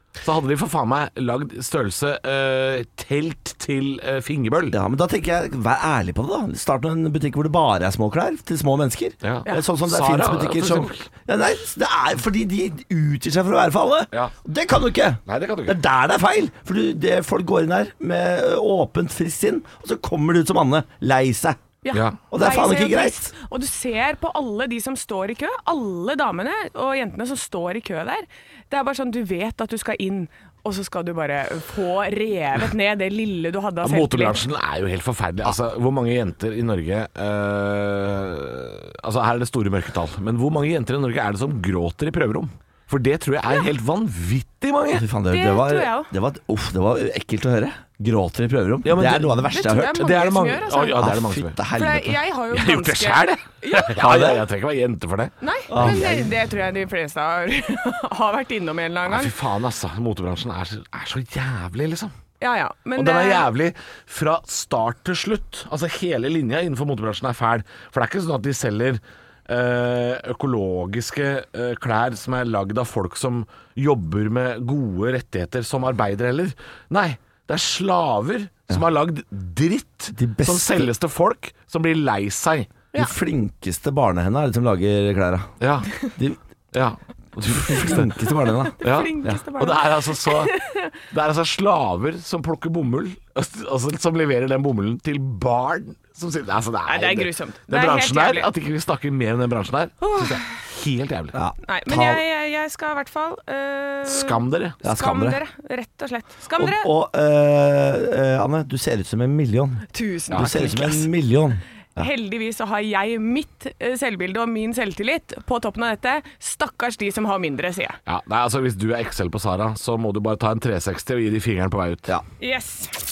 så hadde de for faen meg lagd størrelse eh, telt til eh, fingerbøl. Ja, men da tenker jeg, Vær ærlig på det, da. Start med en butikk hvor det bare er små klær til små mennesker. Ja. Eh, Sånn som det Zara, finnes butikker for som eksempel. ja, nei, det er Fordi de utgir seg for å være for alle. Ja. Det kan du ikke! Nei, det kan du Det ikke. er der det er feil! For du, det, folk går inn her med ø, åpent, friskt sinn, og så kommer du ut som Anne, lei seg. Ja. Og det er Nei, faen ikke ser jo greit. trist. Og du ser på alle de som står i kø, alle damene og jentene som står i kø der. Det er bare sånn, du vet at du skal inn, og så skal du bare få revet ned det lille du hadde av selvtillit. Motebransjen er jo helt forferdelig. Altså, hvor mange jenter i Norge eh, Altså, her er det store mørketall, men hvor mange jenter i Norge er det som gråter i prøverom? For det tror jeg er helt vanvittig mange. Fy faen, det, Det det, var, tror jeg også. det, var, uff, det var ekkelt å høre. Gråter i prøverom. Ja, men det er det- noe av det verste jeg har hørt. Ah, Det tror jeg er mange som gjør, altså. Å, ja, det er det mange som gjør. Fytte For jeg, helvete. jeg har jo Jeg har gjort det ganske- sjæl, jeg. Ja, det. ja, jeg trenger ikke være jente for det. Nei, Å, men det, jeg- det tror jeg de fleste har, har vært innom en eller Nei, annen fy gang. faen, altså. Motebransjen er, så- er så jævlig, liksom. Ja, ja. Men Og den er det- jævlig fra start til slutt. Altså Hele linja innenfor motebransjen er fæl. For det er ikke sånn at de selger eh, økologiske eh, klær som er lagd av folk som jobber med gode rettigheter som arbeidere heller. Nei, det er slaver som har lagd dritt De beste- som selges til folk som blir lei seg. De flinkeste barnehenda er de som lager klærne. Ja. De ja. flinkeste barnehenda. Ja. Flinkeste Og det er altså så Det er altså slaver som plukker bomull, altså, som leverer den bomullen til barn. Som sitter, altså, det, er, Nei, det er grusomt. Den Det er helt bransjen der, jævlig. at ikke vi snakker mer om den bransjen der, synes jeg er helt jævlig. Ja. Nei, men Ta- jeg, jeg, jeg skal i hvert fall øh, Skam dere. Ja, skam dere. Rett og slett. Skam Og, dere! og eh, eh, Anne, du ser ut som en million. Tusen Du takk. ser ut som en million. Heldigvis så har jeg mitt eh, selvbilde og min selvtillit på toppen av dette. Stakkars de som har mindre, sier jeg. Ja, nei, altså, hvis du er Excel på Sara, så må du bare ta en 360 og gi de fingeren på vei ut. Ja. Yes.